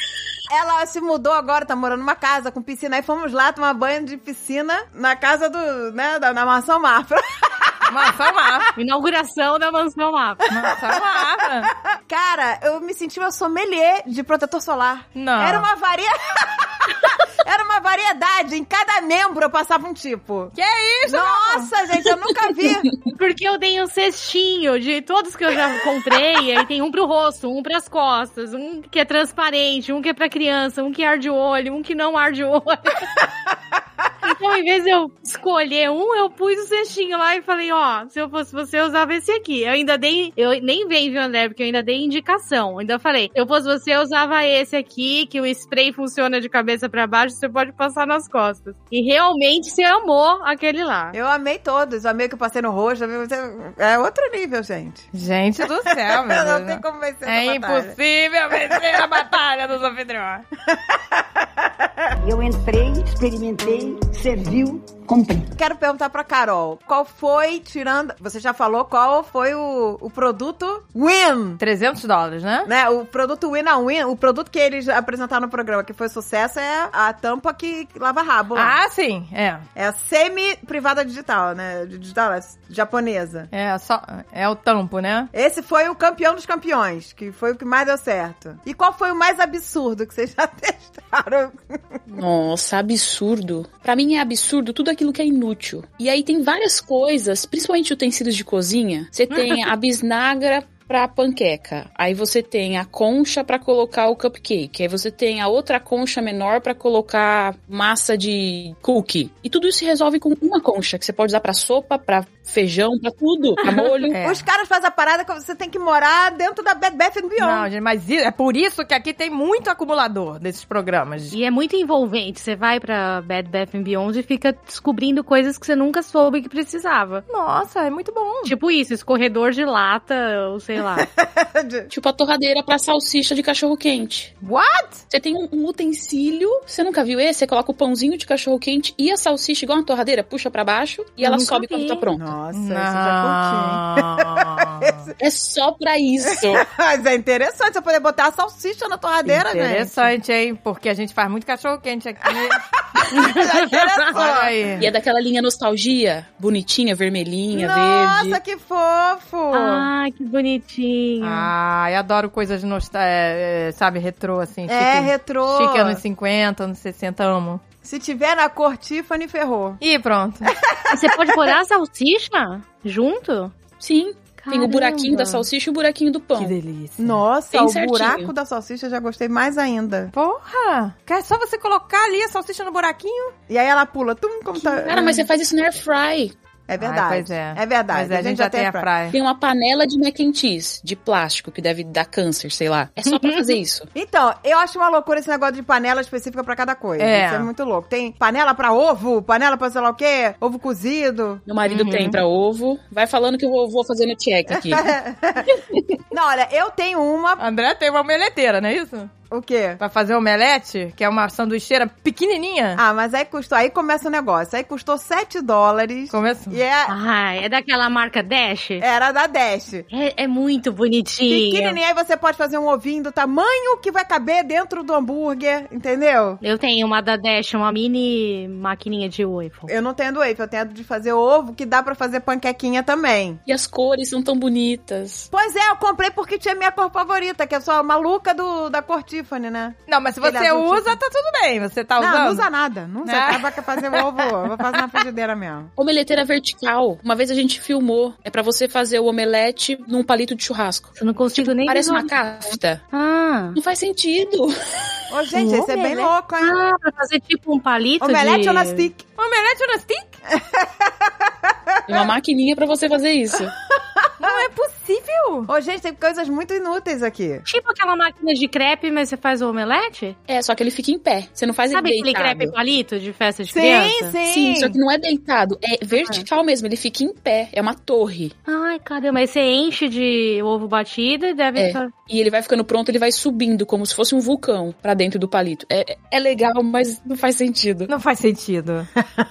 Ela se mudou agora, tá morando numa casa com piscina. Aí fomos lá tomar banho de piscina na casa do, né, da, na mansão Mafra. Mansão Mafra. Inauguração da mansão mapa. Mansão Mafra. Cara, eu me senti uma sommelier de protetor solar. Não. Era uma varia... Era uma variedade. Em cada membro eu passava um tipo. Que é isso? Nossa, gente, eu nunca vi. Porque eu dei um cestinho de todos que eu já comprei. aí tem um pro rosto, um pras costas, um que é transparente, um que é pra criança, um que arde o olho, um que não arde o olho. Então, em vez de eu escolher um, eu pus o cestinho lá e falei, ó, se eu fosse você, eu usava esse aqui. Eu ainda dei, eu nem vem, viu, André, porque eu ainda dei indicação. Eu Ainda falei, eu fosse você, eu usava esse aqui, que o spray funciona de cabeça pra baixo, você pode passar nas costas. E realmente você amou aquele lá. Eu amei todos. Eu amei o que eu passei no rosto. eu amei- É outro nível, gente. Gente do céu, meu não Deus. tem como vencer É essa batalha. impossível vencer a batalha dos anfitriões. Eu entrei, experimentei, serviu, comprei. Quero perguntar pra Carol, qual foi, tirando... Você já falou qual foi o, o produto win 300 dólares, né? Né, o produto Win a Win, o produto que eles apresentaram no programa que foi sucesso é a tampa que lava rabo. lá. Ah, sim. É. É a semi-privada digital, né? Digital, é japonesa. É, só, é o tampo, né? Esse foi o campeão dos campeões, que foi o que mais deu certo. E qual foi o mais absurdo que vocês já testaram? Nossa, absurdo. Pra mim é absurdo tudo aquilo que é inútil. E aí tem várias coisas, principalmente utensílios de cozinha. Você tem a bisnagra pra panqueca. Aí você tem a concha pra colocar o cupcake. Aí você tem a outra concha menor pra colocar massa de cookie. E tudo isso se resolve com uma concha que você pode usar pra sopa, pra feijão, pra tudo, pra molho. É. Os caras fazem a parada que você tem que morar dentro da Bed Bath and Não, Beyond. gente, mas i- é por isso que aqui tem muito acumulador desses programas. E é muito envolvente. Você vai pra Bad Bath and Beyond e fica descobrindo coisas que você nunca soube que precisava. Nossa, é muito bom. Tipo isso, escorredor de lata, ou sei lá. Tipo a torradeira pra salsicha de cachorro quente. What? Você tem um, um utensílio, você nunca viu esse? Você coloca o pãozinho de cachorro quente e a salsicha igual uma torradeira, puxa pra baixo e Eu ela nunca sobe vi. quando tá pronta. Nossa, isso eu já Não. curti. É só pra isso. Mas é interessante você poder botar a salsicha na torradeira, Interessante, hein? Porque a gente faz muito cachorro quente aqui. gente. Interessante. Olha e aí. é daquela linha nostalgia, bonitinha, vermelhinha, Nossa, verde. que fofo! ah, que bonitinho. Ah, eu adoro coisas, nostal- é, é, sabe, retrô, assim. é, chique, retrô. Chique anos 50, anos 60, amo. Se tiver na cor Tiffany, ferrou. E pronto. É Você pode pôr a salsicha junto? Sim, tem Caramba. o buraquinho da salsicha e o buraquinho do que pão. delícia. Nossa, Bem o certinho. buraco da salsicha eu já gostei mais ainda. Porra! É só você colocar ali a salsicha no buraquinho. E aí ela pula, tum, como tá... Cara, mas você faz isso no air fry. É Ai, verdade. pois é. verdade. Mas é, a gente já tem a praia. Tem uma panela de mac and cheese, de plástico, que deve dar câncer, sei lá. É só pra fazer isso. Então, eu acho uma loucura esse negócio de panela específica pra cada coisa. É. Isso é muito louco. Tem panela pra ovo, panela pra sei lá o quê, ovo cozido. Meu marido tem pra ovo. Vai falando que eu vou, vou fazendo check aqui. Não, olha, eu tenho uma... André tem uma omeleteira, não é isso? O quê? Pra fazer omelete, que é uma sanduicheira pequenininha. Ah, mas aí custou... Aí começa o negócio. Aí custou 7 dólares. Começou. E é... Ah, é daquela marca Dash? É, Era da Dash. é muito bonitinho. Pequenininha, aí você pode fazer um ovinho do tamanho que vai caber dentro do hambúrguer, entendeu? Eu tenho uma da Dash, uma mini maquininha de waffle. Eu não tenho do wafer, eu tenho a de fazer ovo, que dá pra fazer panquequinha também. E as cores são tão bonitas. Pois é, eu comprei porque tinha minha cor favorita, que eu sou a maluca do, da cor Tiffany, né? Não, mas se você Ele azul, usa, tipo- tá tudo bem. Você tá usando? Não, não usa nada. Não usa. Ah. Acaba que fazer o ovo, eu vou fazer na frigideira mesmo. Omeleteira vertical. Uma vez a gente filmou. É pra você fazer o omelete num palito de churrasco. Eu não consigo nem. Parece uma visualizar. cafta. Ah. Não faz sentido. Ô, gente, Um esse é bem omelete. louco, hein? Ah, pra fazer tipo um palito Omelete de... ou elastic? Omelete no stick? É uma maquininha pra você fazer isso. Não é possível. Ô, gente, tem coisas muito inúteis aqui. Tipo aquela máquina de crepe, mas você faz o omelete? É, só que ele fica em pé. Você não faz Sabe ele aquele crepe deitado. palito de festa de é Sim, criança? sim. Sim, só que não é deitado. É vertical mesmo. Ele fica em pé. É uma torre. Ai, caramba. Aí você enche de ovo batido e deve... É. E ele vai ficando pronto, ele vai subindo, como se fosse um vulcão pra dentro do palito. É, é legal, mas não faz sentido. Não faz sentido.